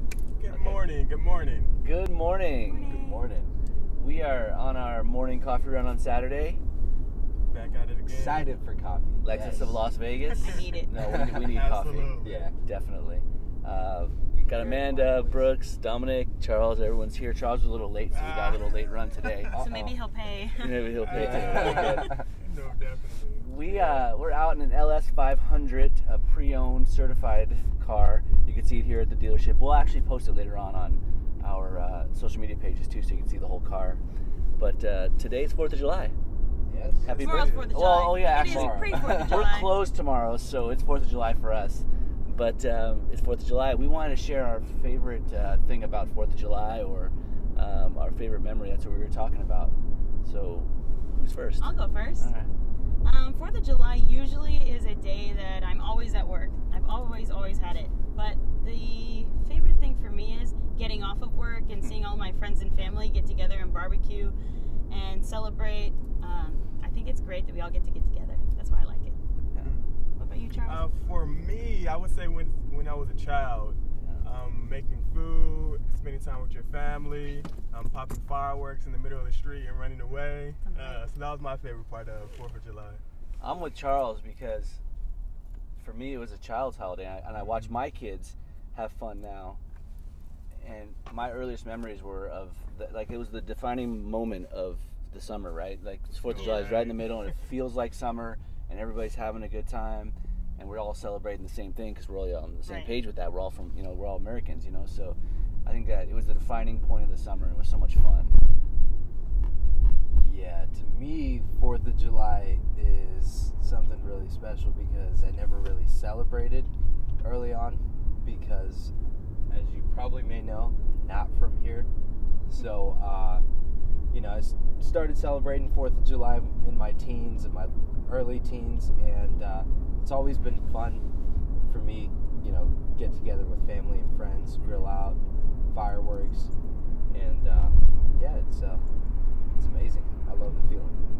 Good Okay. morning. Good morning. Good morning. Morning. Good morning. We are on our morning coffee run on Saturday. Back at it again. Excited for coffee. Lexus Yes. of Las Vegas. I need it. No, we, we need coffee. Yeah. Definitely. Uh, you got Amanda. Brooks, Dominic, Charles. Everyone's here. Charles was a little late, so we got a little late run today. So maybe he'll pay. Maybe he'll pay Uh, no, definitely. We uh, we're out in an LS 500, a pre-owned certified car. You can see it here at the dealership. We'll actually post it later on on our uh, social media pages too, so you can see the whole car. But uh, today's Fourth of July. Yes. Happy Tomorrow's birthday! 4th of Well, July. oh yeah, It is actually, pre-4th of we're closed tomorrow, so it's Fourth of July for us. But um, it's Fourth of July. We wanted to share our favorite uh, thing about Fourth of July or um, our favorite memory. That's what we were talking about. So, who's first? I'll go first. All right. Um, Fourth of July usually is a day that I'm always at work. I've always, always had it. But the favorite thing for me is getting off of work and seeing all my friends and family get together and barbecue and celebrate. Um, I think it's great that we all get to get together. That's why I like it. What about you, Charles? Uh, for me, I would say when when I was a child, um, making food, spending time with your family, um, popping fireworks in the middle of the street and running away. Uh, so that was my favorite part of Fourth of July. I'm with Charles because for me it was a child's holiday, and I, and I watch my kids have fun now. And my earliest memories were of the, like it was the defining moment of the summer, right? Like Fourth of July is right in the middle, and it feels like summer, and everybody's having a good time, and we're all celebrating the same thing because we're all on the same Right. page with that. We're all from you know we're all Americans, you know. So I think that it was the defining point of the summer. It was so much fun. Yeah, to me, Fourth of July is something really special because I never really celebrated early on because, as you probably may know, I'm not from here. So, uh, you know, I started celebrating Fourth of July in my teens in my early teens, and uh, it's always been fun for me. You know, get together with family and friends, grill out, fireworks, and uh, yeah, it's uh, it's amazing. I love the feeling.